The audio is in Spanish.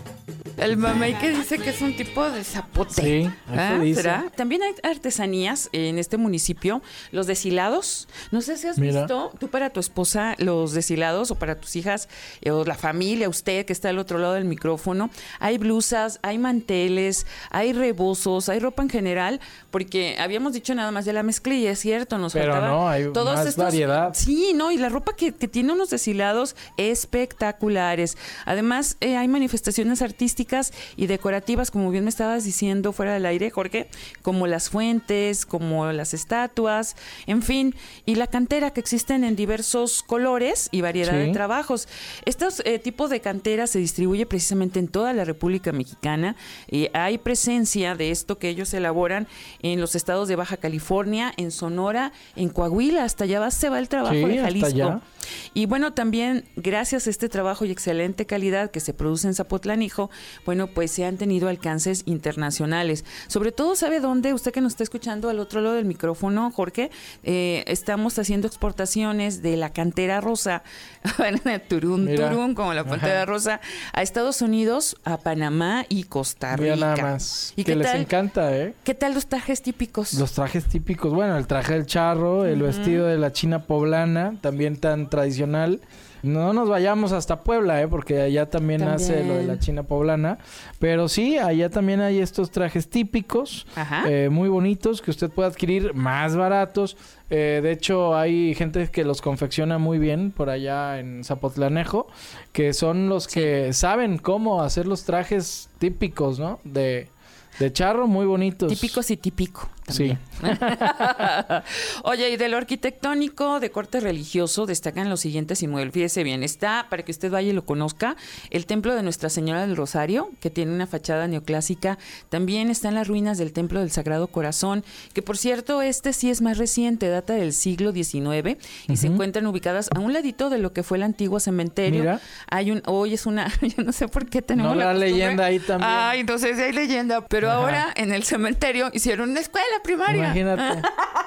El mamey que dice que es un tipo de zapote. Sí, ¿Ah? dice. ¿Será? También hay artesanías en este municipio, los deshilados. No sé si has Mira. visto tú para tu esposa los deshilados o para tus hijas eh, o la familia, usted que está al otro lado del micrófono. Hay blusas, hay manteles, hay rebozos, hay ropa en general, porque habíamos dicho nada más de la mezclilla, es cierto, nos Pero faltaba no, hay todos más estos- variedad. Sí, no, y la ropa que, que tiene unos deshilados espectaculares. Además, eh, hay manifestaciones artísticas y decorativas, como bien me estabas diciendo fuera del aire, Jorge, como las fuentes, como las estatuas, en fin, y la cantera que existen en diversos colores y variedad Sí. de trabajos. Estos eh, tipos de cantera se distribuye precisamente en toda la República Mexicana. y hay presencia de esto que ellos elaboran en los estados de Baja California, en Sonora, en Coahuila, hasta allá va, se va el trabajo Sí, de hasta Jalisco. allá. Y bueno, también gracias a este trabajo y excelente calidad que se produce en Zapotlanijo, bueno, pues se han tenido alcances internacionales. Sobre todo, ¿sabe dónde? Usted que nos está escuchando al otro lado del micrófono, Jorge, eh, estamos haciendo exportaciones de la cantera rosa, turún, Mira. turún, como la cantera rosa, a Estados Unidos, a Panamá y Costa Rica. Mira nada más. ¿Y que les tal? encanta, ¿eh? ¿Qué tal los trajes típicos? Los trajes típicos, bueno, el traje del charro, el vestido de la china poblana, también tan tradicional. No nos vayamos hasta Puebla, ¿eh? porque allá también, hace lo de la china poblana. Pero sí, allá también hay estos trajes típicos, eh, muy bonitos, que usted puede adquirir más baratos. Eh, de hecho, hay gente que los confecciona muy bien por allá en Zapotlanejo, que son los que saben cómo hacer los trajes típicos, ¿no? De, de charro, muy bonitos. Típicos y típico. Sí. Oye, y de lo arquitectónico de corte religioso destacan los siguientes inmuebles. Fíjese bien, está, para que usted vaya y lo conozca, el templo de Nuestra Señora del Rosario, que tiene una fachada neoclásica. También están las ruinas del templo del Sagrado Corazón, que por cierto, este sí es más reciente, data del siglo XIX, y se encuentran ubicadas a un ladito de lo que fue el antiguo cementerio. Mira. Hay un, hoy es una, yo no sé por qué tenemos No, la leyenda ahí también. Ay, entonces hay leyenda. Pero Ajá. ahora en el cementerio hicieron una escuela primaria. Imagínate.